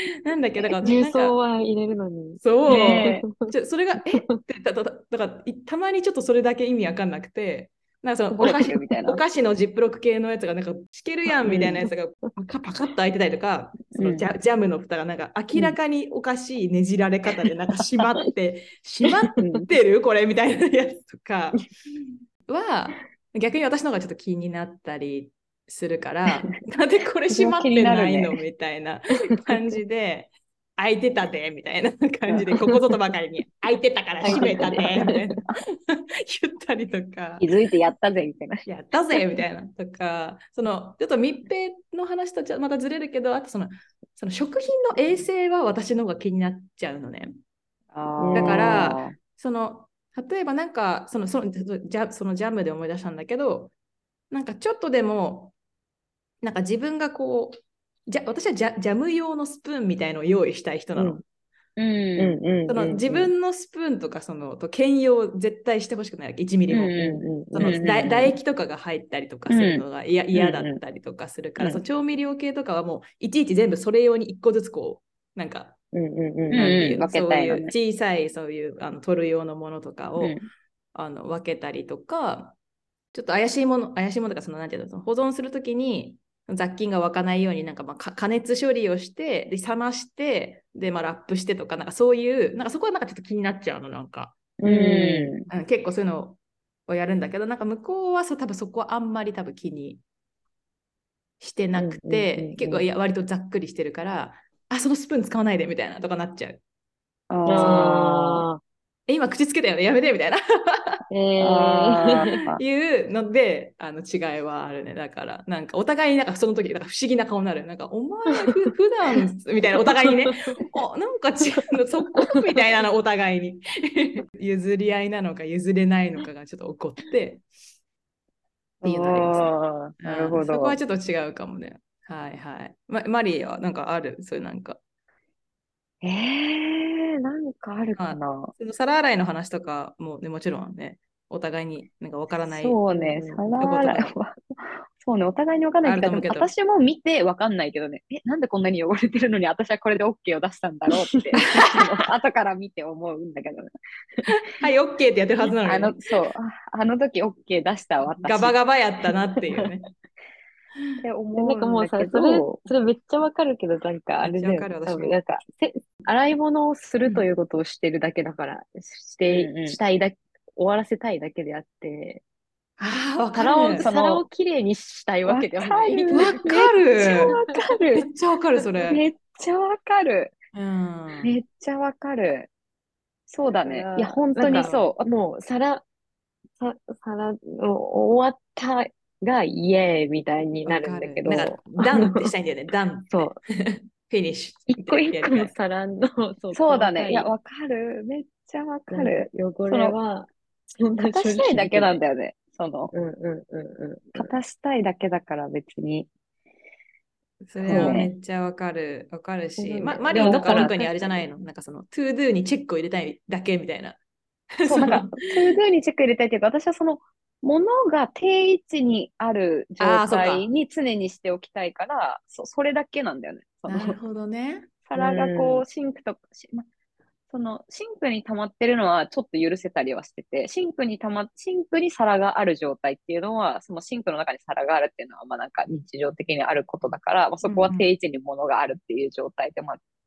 なんだっけだから、重なん曹かは入れるのに。そう、ねちょそれが、えってたたただからいたまにちょっとそれだけ意味わかんなくて、なんかそのお菓おか子しいみたいなお。菓子のジップロック系のやつがなんかしけるやんみたいなやつがパカパカッと開いてたりとか、そのジャジャムの蓋がなんか明らかにおかしいねじられ方でなんか閉まって、閉まってるこれみたいなやつとかは逆に私の方がちょっと気になったりするから、 なんでこれ閉まってないの、みたいな感じで。開いてたでみたいな感じで、ここぞとばかりに、開いてたから閉めたでみ たいな言ったりとか。気づいてやったぜみたいな。やったぜみたいなとか、そのちょっと密閉の話とちょまたずれるけど、あとそのその食品の衛生は私の方が気になっちゃうのね。、だからその例えばなんかそのそのジャそのジャムで思い出したんだけど、なんかちょっとでもなんか自分がこうじゃ私はジャジャム用のスプーンみたいのを用意したい人なの。うんう。うんんうんその自分のスプーンとかそのと兼用絶対してほしくないわけ1ミリも。うんうんうんそうんのうんうんうんだ唾液とかが入ったりとかするのが嫌嫌だったりとかするから、うんその調味料系とかはもういちいち全部それ用に1個ずつこうなんかうんうんうんなんうていう、んうん分けそうたいいようね小さいそういうあの取る用のものとかを、あの分けたりとかちょっと怪しいもの怪しいものとかそのなんていうのその保存するときに雑菌が湧かないようになんかまあか加熱処理をしてで冷ましてで、まあ、ラップしてとかなんかそういうなんかそこはなんかちょっと気になっちゃうのなんか。うん。うあの結構そういうのをやるんだけどなんか向こうはそう多分そこはあんまり多分気にしてなくて、うんうんうんうん結構いや割とざっくりしてるからあそのスプーン使わないでみたいなとかなっちゃう。ん。ああ。ああえ今口つけたよねやめてみたいな えあー、ーいうのであの違いはあるねだからなんかお互いになんかその時なんか不思議な顔になるなんかお前ふ 普段みたいな お互いにねおなんか違うのそこみたいなのお互いに 譲り合いなのか譲れないのかがちょっと起こってっていうのありますねあーなるうほんそこはど。ちょっと違うかもねはいはい、ま、マリーはなんかあるそういうなんかえー、なんかあるかな。その皿洗いの話とかも、ね、もちろんねお互いになんかわからないそうね、うん皿洗いとは。そうね、お互いに分かんなあるいけと思ど、うけでども私も見て分かんないけどね、え、なんでこんなに汚れてるのに私はこれで OK を出したんだろう って、あの後から見て思うんだけどね。はいオッケーってやってるはずなのあにね、の、そう、ああの時 OK 出した私ガバガバやったなって いうねって 思なうんかもうさだけ、それど、、それめっちゃわかるけど、なんかあれだよめねっちゃわかる多私も分なんか、せ洗い物をするということをしてるだけだから、して、うんうんしたいだ、終わらせたいだけであって、ああ、わかる。皿を、その皿をきれいにしたいわけではない。わわかめっちゃる。分かめる。っちゃわかる、それ。 めっちゃ分かる。うん。めっちゃ分かる。そうだだねか。らいや、本当にそう。う。もう、皿、さ皿の終わったがイエーイみたいになるんだけど、わかるなんか、ダンってしたいんだよね。ダン。 そう、フィニッシュ。一個一個やのりたい皿の、そうそうだね。細いや、かわかる。めっちゃわかなんる。か汚れは、そんな片処理したいだけなでんだよね。その、きない。うんうんうんうん。片したいだけだから別に。それはめっちゃわかる。わかるし。うんま、マリオとでかも特にあれじゃないのなんかその、トゥードゥにチェックを入れたいだけみたいな。そう、なんの か、そういう風にチェック入れたいっていうか、私はその、ものが定位置にある状あーそうか態に常にしておきたいから、そそれだけなんだよね。そなるの、ほどね。皿がこう、シンクとか、しまその、シンクに溜まってるのはちょっと許せたりはしてて、シンクに溜ま、シンクに皿がある状態っていうのは、そのシンクの中に皿があるっていうのは、まあなんか日常的にあることだから、まあそこは定位置に物があるっていう状態で、まあ